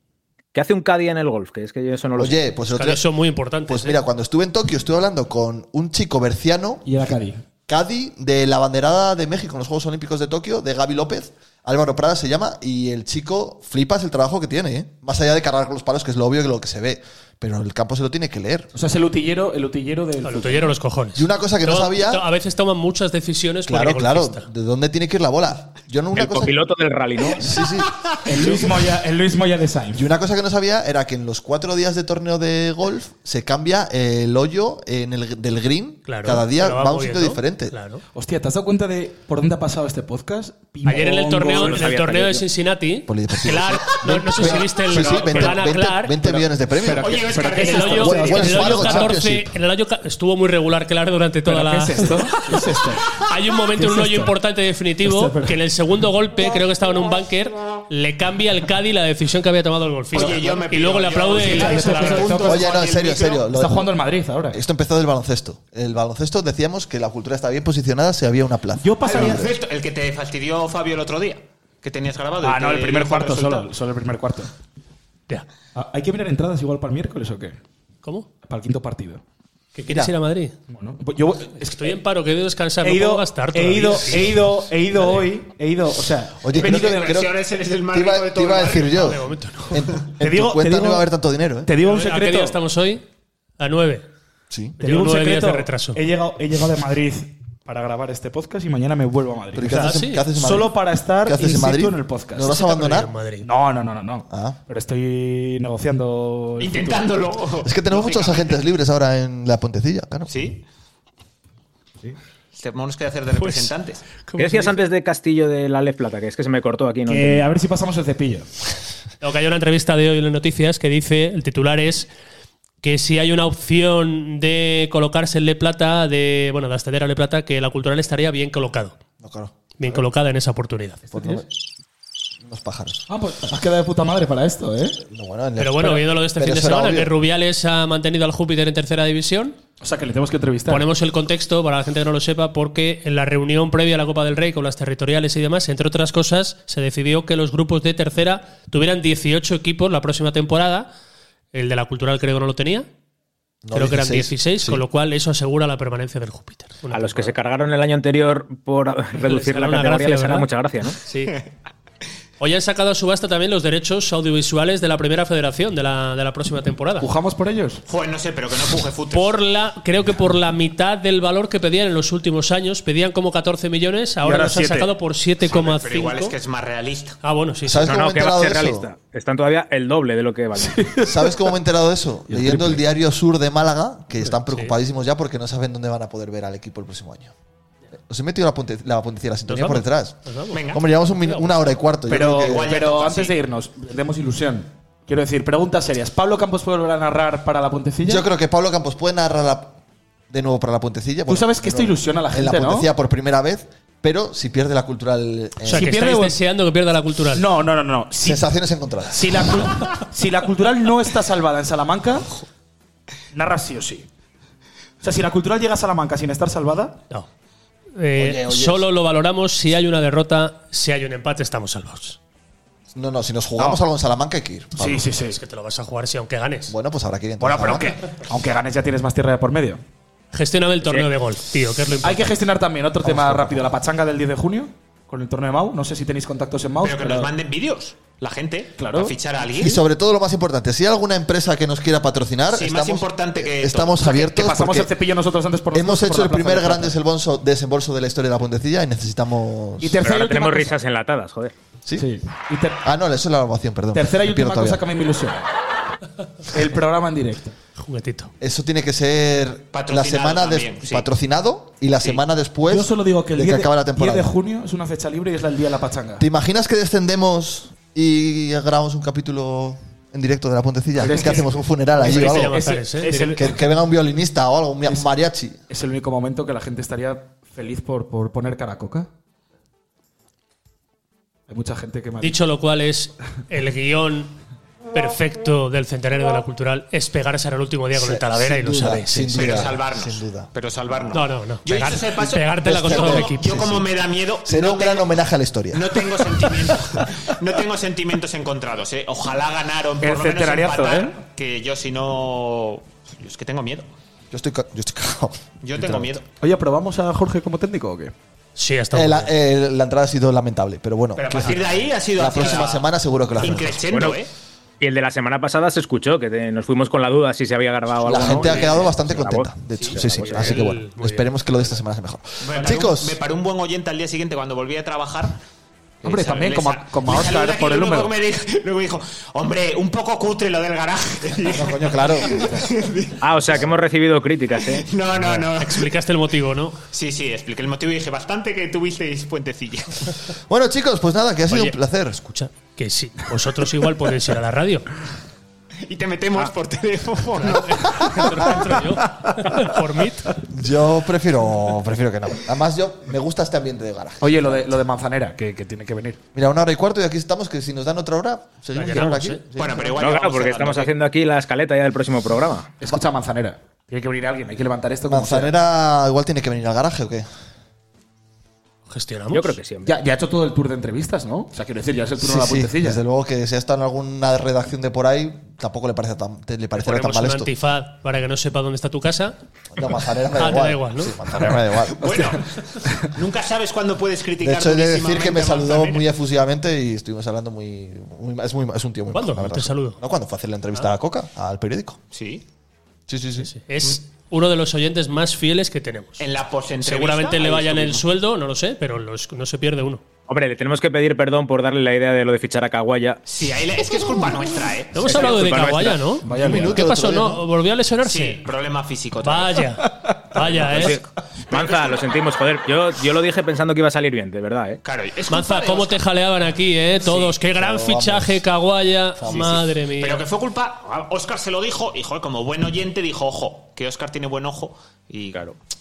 ¿Qué hace un caddy en el golf? Que es que yo eso no lo sé. Oye, pues el otro Claro, día- eso es muy ¿eh? importante. Pues mira, cuando estuve en Tokio estuve hablando con un chico berciano, Y era Cadi. Cadi, de la banderada de México en los Juegos Olímpicos de Tokio, de Gaby López. Álvaro Prada se llama y el chico flipas el trabajo que tiene, ¿eh? más allá de cargar con los palos, que es lo obvio y lo que se ve, pero el campo se lo tiene que leer. O sea, es el utillero, el utillero del. Al utillero los cojones. Y una cosa que no To- sabía- to- A veces toman muchas decisiones por Claro, el claro, golfista. ¿de dónde tiene que ir la bola? Yo no una El cosa copiloto del rally, ¿no? Sí, sí. El Luis Moya, el Luis Moya de Sainz. Y una cosa que no sabía era que en los cuatro días de torneo de golf se cambia el hoyo en el, del green. Claro, Cada día pero va a un sitio moviendo. diferente. Claro. Hostia, ¿te has dado cuenta de por dónde ha pasado este podcast? Ping Ayer en el pong, torneo, gol. en el sabía, torneo sabía de yo. Cincinnati, Polideportivo. Clark, no, no sé si viste el Sí, sí, que 20, gana 20 Clark. 20 millones de premios. Pero- Oye, Oscar, pero ¿qué ¿qué es En es el esto? esto? hoyo, Bueno, en bueno, el es hoyo algo, 14, Championship. en el hoyo ca- estuvo muy regular Clark durante toda ¿Pero la. ¿Qué es esto? ¿Qué es esto? Hay un momento ¿Qué en es un hoyo esto? importante y definitivo Esto, pero- que en el segundo golpe, creo que estaba en un bunker, le cambia al Caddy la decisión que había tomado el golfista. Oye, yo me y luego pido, le yo- aplaude y le Escucha, dice la escucha, verdad. escucha. Oye, no, en serio, en serio. Lo- Está jugando el Madrid ahora. esto empezó del baloncesto. El baloncesto decíamos que la cultura está bien posicionada si había una plaza. Yo Ah, pasaría. el baloncesto, El que te fastidió Fabio el otro día. Que tenías grabado. y Ah, no, que el primer dijo cuarto resultado. solo. Solo el primer cuarto. Ya. Ah, ¿Hay que mirar entradas igual para el miércoles o qué? ¿Cómo? Para el quinto partido. ¿Que quieres ir a Madrid? Bueno, pues yo Estoy en paro, que he de descansar, he no puedo ido, gastar he todavía, ido, tío. he ido, he ido hoy, he ido, o sea, Oye, he creo venido que- de- creo- Versiones, eres el más te iba, rico de te todo iba a el decir barrio. yo. Ah, de momento no. En, en Te digo- tu cuenta te digo- no iba a haber tanto dinero, ¿eh? te digo un ¿A qué día secreto, estamos hoy? A 9. sí. te digo Llevo un nueve días secreto, de retraso. he llegado, he llegado de Madrid para grabar este podcast y mañana me vuelvo a Madrid. Pero ¿y O ¿qué, sea, haces, en- Ah, sí. qué haces en Madrid? solo para estar ¿Qué haces in en situ Madrid? en el podcast. ¿Nos vas a Está prohibido abandonar? en Madrid. No, no, no, no, no. Ah. Pero estoy negociando. el Intentándolo. Es que tenemos muchos agentes libres ahora en la Pontecilla, claro. ¿Sí? Sí. Tenemos que hacer de representantes. ¿Qué decías antes de Castillo de la Lef Plata? Que es que se me cortó aquí. futuro. ¿no? Que a ver si pasamos el cepillo. Tengo que hay una entrevista de hoy en las noticias que dice, el titular es que si hay una opción de colocarse en Le Plata, de bueno, de ascender a Le Plata, que la cultural estaría bien colocado, No, claro. bien colocada en esa oportunidad. Pues no me- Los pájaros. Ah, pues has quedado de puta madre para esto, ¿eh? Pero bueno, viéndolo de este fin de semana, que Rubiales ha mantenido al Júpiter en tercera división. O sea, que le tenemos que entrevistar. Ponemos el contexto para la gente que no lo sepa, porque en la reunión previa a la Copa del Rey con las territoriales y demás, entre otras cosas, se decidió que los grupos de tercera tuvieran 18 equipos la próxima temporada. El de la cultural creo que no lo tenía. No, creo que eran 16, 16, sí. con lo cual eso asegura la permanencia del Júpiter. A los que se cargaron el año anterior por reducir hará la una categoría gracia, les hará ¿verdad? mucha gracia, ¿no? Sí. Hoy han sacado a subasta también los derechos audiovisuales de la primera federación de la, de la próxima temporada. ¿Pujamos por ellos? Joder, no sé, pero que no puje fútbol. Por la, creo que por la mitad del valor que pedían en los últimos años. Pedían como 14 millones, ahora, ahora los siete. han sacado por Pero igual es que 7,5 es más realista. Ah, bueno, sí. sí. ¿Sabes No, cómo no, me he que va a enterado ser de eso? realista. Están todavía el doble de lo que valen. ¿Sabes cómo me he enterado de eso? Leyendo el diario Sur de Málaga, que están preocupadísimos ya porque no saben dónde van a poder ver al equipo el próximo año. Os he metido la puntecilla, la, puntecilla, la sintonía por vamos. detrás. Nos vamos. Venga. Hombre, llevamos un min- una hora y cuarto. Yo Pero, creo que- pero antes de irnos, demos ilusión. Quiero decir, preguntas serias. ¿Pablo Campos puede volver a narrar para la puentecilla? Yo creo que Pablo Campos puede narrar la- de nuevo para la puentecilla. Bueno, sabes que de esto nuevo. ilusiona a la En gente, la ¿no? puentecilla por primera vez, pero si pierde la cultural. eh, O sea, que estáis deseando que pierda la cultural. No, no, no, no. Si, Sensaciones encontradas. si la, cul- si la cultural no está salvada en Salamanca, narras sí o sí. O sea, si la cultural llega a Salamanca sin estar salvada, Eh, Oye, oye. Solo lo valoramos si hay una derrota, si hay un empate, estamos salvados. No, no, si nos jugamos algo en Salamanca hay que ir. Pablo. sí, sí. Es que te lo vas a jugar si aunque ganes. Bueno, pues habrá que ir Bueno, entonces pero a aunque, aunque ganes ya tienes más tierra de por medio. Gestióname el torneo de golf, tío, que es lo Hay importante. que gestionar también otro tema rápido, la pachanga del 10 de junio con el torneo de Mau. No sé si tenéis contactos en Mau. Pero que nos manden vídeos, la gente, Claro. para fichar a alguien. Y sobre todo lo más importante, si hay alguna empresa que nos quiera patrocinar, Sí, más estamos, importante que todo. estamos abiertos. que pasamos porque el cepillo nosotros antes por hemos nosotros, hecho el por la primer plaza gran de plata. desembolso, desembolso de la historia de la puentecilla y necesitamos. Y Pero tercera y ahora última tenemos cosa. risas enlatadas, joder. ¿Sí? Y ter- Ah, no, eso es la grabación, perdón. tercera y Me pierdo última cosa que a todavía. Pues- mí me ilusiona. El programa en directo. Juguetito. Eso tiene que ser la Patrocinado semana des- también, sí. patrocinado y la semana después Yo solo digo que el Pues, de 10 que de, acaba la 10 temporada. de junio es una fecha libre y es el día de la pachanga. ¿Te imaginas que descendemos y grabamos un capítulo en directo de la puentecilla? Pero es ¿Qué que- hacemos? ¿Un funeral allí Ese- o ese- algo? ese- Es ese- el- Que, que venga un violinista o algo, un mariachi. Es el único momento que la gente estaría feliz por, por poner cara a coca. Hay mucha gente que me ha Dicho lo cual, es el guión perfecto del centenario de la cultural es pegarse al último día con el Talavera Sin y lo duda, sabéis. sin sí, Pero duda, salvarnos. Sin duda. Pero salvarnos. No, no, no. Yo Pegar- hice ese paso. pegártela con yo todo el como- equipo. Yo, Sí, como sí. me da miedo. Será no un gran tengo- homenaje a la historia. No tengo sentimientos. no tengo sentimientos encontrados, eh. Ojalá ganaron por El lo menos centenariazo, empatar, ¿eh? Que yo si no. Yo es que tengo miedo. Yo estoy, ca- yo estoy cagado. Yo tengo miedo. Oye, ¿probamos a Jorge como técnico o qué? Sí, hasta Eh, la, eh, la entrada ha sido lamentable, pero bueno. Pero a quiero partir decir, de ahí ha sido la hacia próxima semana seguro que la hacemos. Increchendo, Bueno, ¿eh? Y el de la semana pasada se escuchó, que te- nos fuimos con la duda si se había grabado algo. La o gente no, ha y- quedado bastante la voz. contenta, de hecho. Sí, sí. Así que bueno, bien. esperemos que lo de esta semana sea mejor. Me paró un- Chicos, me paró un buen oyente al día siguiente cuando volví a trabajar. Hombre, Les- también les- como a- como a les Oscar, saluda por y el luego húmero. Me dijo, luego dijo, hombre, un poco cutre lo del garaje. no, coño, claro. Ah, o sea que hemos recibido críticas, ¿eh? No, no, no. Explicaste el motivo, ¿no? Sí, sí, expliqué el motivo y dije, bastante que tuvisteis puentecilla. Bueno, chicos, pues nada, que ha sido Oye. un placer. Escucha, que sí. Vosotros igual podéis ir a la radio. Ah. Y te metemos por teléfono. Entro yo. Por mí. Yo prefiero, prefiero que no. Además, yo me gusta este ambiente de garaje. Oye, lo de, lo de Manzanera, que, que tiene que venir. Mira, una hora y cuarto y aquí estamos, que si nos dan otra hora, seguimos La una hora llenamos, aquí. ¿eh? Sí. bueno, pero igual. No, claro, llevamos porque cerrando, estamos ¿eh? haciendo aquí la escaleta ya del próximo programa. Escucha, Manzanera. Tiene que venir alguien, hay que levantar esto. como sea. Manzanera igual tiene que venir al garaje o qué. Gestionamos. Yo creo que sí, hombre. Ya, ya ha hecho todo el tour de entrevistas, ¿no? O sea, quiero decir, ya es el turno Sí, de la sí, puentecilla. Desde luego que si ha estado en alguna redacción de por ahí, tampoco le, parece tan, te- le parecerá tan Ponemos mal un esto. antifaz para que no sepa dónde está tu casa. No, Manzanera me Ah, da igual. te da igual, ¿no? Sí, Manzanera me da igual. Bueno, nunca sabes cuándo puedes criticar. De hecho, he de decir durísimamente que me a saludó Manzanera. muy efusivamente y estuvimos hablando muy. muy- es, muy- es un tío muy ¿Cuándo? majo, la Te verdad. saludo. No, cuando fue a hacer la entrevista a la Coca, al periódico. Ah. Sí. Sí, sí, sí. Es uno de los oyentes más fieles que tenemos. En la posentrevista. Seguramente le ahí vayan el estuvimos. sueldo, no lo sé, pero los- no se pierde uno. Hombre, le tenemos que pedir perdón por darle la idea de lo de fichar a Kawaya. Sí, ahí le- es que es culpa nuestra, ¿eh? No hemos Sí, hablado de culpa Caguaya, nuestra. ¿no? Vaya liada. ¿Qué El otro pasó? día, ¿No? ¿Volvió a lesionarse? Sí, problema físico. otra vez. Vaya. Vaya, ¿eh? Manza, lo sentimos, joder. Yo, yo lo dije pensando que iba a salir bien, de verdad, ¿eh? Claro, es culpa Manza, de cómo Oscar. te jaleaban aquí, ¿eh? Todos. Qué gran pero vamos. fichaje, Caguaya. Vamos. Madre mía. Pero que fue culpa. Oscar se lo dijo y, joder, como buen oyente, dijo: Ojo, que Oscar tiene buen ojo. Y claro.